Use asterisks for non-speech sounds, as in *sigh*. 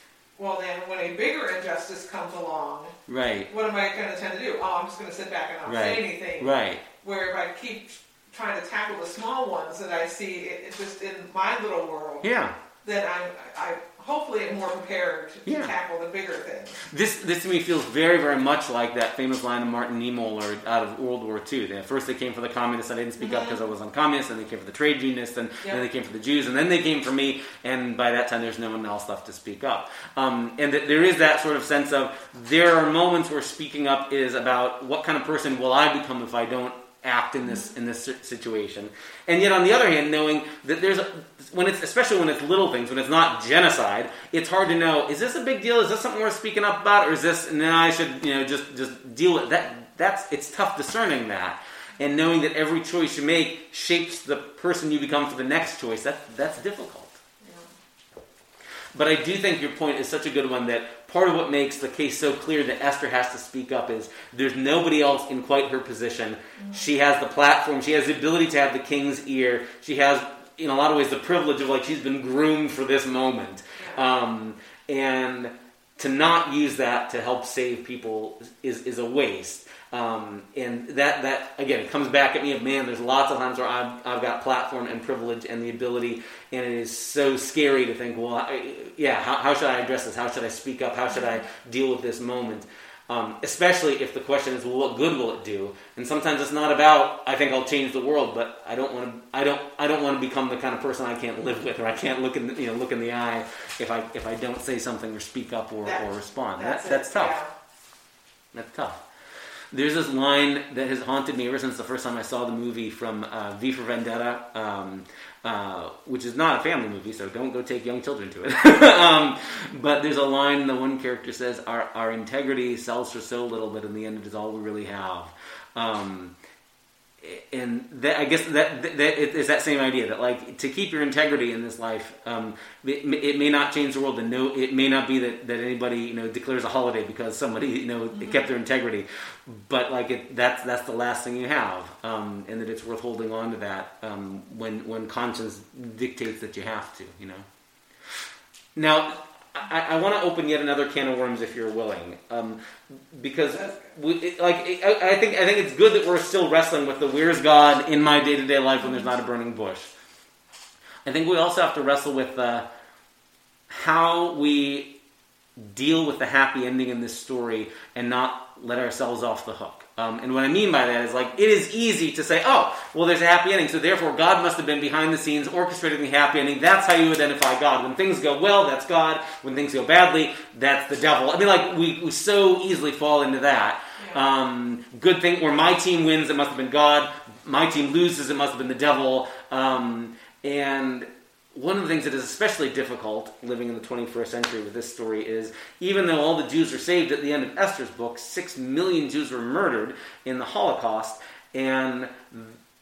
well then when a bigger injustice comes along, Right. what am I going to tend to do? Oh, I'm just going to sit back and not Right. say anything. Right. Where if I keep trying to tackle the small ones that I see it, it just in my little world, Yeah. Then I'm I hopefully am more prepared to Yeah. tackle the bigger things. This this to me feels very very much like that famous line of Martin Niemöller out of World War II. They- First they came for the communists, I didn't speak up because I was on communist, and they came for the trade unionists, and Yeah. then they came for the Jews, and then they came for me. And by that time, there's no one else left to speak up. Um, and that there is that sort of sense of there are moments where speaking up is about what kind of person will I become if I don't act in this in this situation. And yet, on the other hand, knowing that there's when it's especially when it's little things, when it's not genocide, it's hard to know is this a big deal? Is this something worth speaking up about, or is this no? I should you know just just deal with that. That's it's tough discerning that. And knowing that every choice you make shapes the person you become for the next choice, that, that's difficult. But I do think your point is such a good one that part of what makes the case so clear that Esther has to speak up is there's nobody else in quite her position. She has the platform, she has the ability to have the king's ear, she has, in a lot of ways, the privilege of like she's been groomed for this moment. Um, and to not use that to help save people is, is a waste. Um, and that, that again comes back at me of man. There's lots of times where I've, I've got platform and privilege and the ability, and it is so scary to think, well, I, yeah, how, how should I address this? How should I speak up? How should I deal with this moment? Um, especially if the question is, well, what good will it do? And sometimes it's not about, I think I'll change the world, but I don't want to, I don't, I don't want to become the kind of person I can't live with, or I can't look in, the, you know, look in the eye if I, if I don't say something or speak up or, That- or respond. That's That's, that's tough. That's tough. There's this line that has haunted me ever since the first time I saw the movie from uh, V for Vendetta, um, uh, which is not a family movie, so don't go take young children to it. *laughs* um, but there's a line the one character says, "Our our integrity sells for so little, but in the end, it is all we really have." Um, and that, I guess that, that, that it- it's that same idea that like to keep your integrity in this life, um, it, may- it may not change the world, and no, it may not be that, that anybody you know declares a holiday because somebody you know kept their integrity, but like it, that's that's the last thing you have, um, and that it's worth holding on to that um, when when conscience dictates that you have to, you know. Now, I, I want to open yet another can of worms if you're willing, um, because we, it, like I, I think I think it's good that we're still wrestling with the where's God in my day to day life when there's not a burning bush. I think we also have to wrestle with uh, how we deal with the happy ending in this story and not let ourselves off the hook. Um, and what I mean by that is like it is easy to say, oh, well, there's a happy ending, so therefore God must have been behind the scenes orchestrating the happy ending. That's how you identify God. When things go well, that's God. When things go badly, that's the devil. I mean, like we, we so easily fall into that. Um, good thing, or my team wins, it must have been God. My team loses, it must have been the devil. Um, and one of the things that is especially difficult living in the 21st century with this story is even though all the Jews are saved at the end of Esther's book, six million Jews were murdered in the Holocaust. And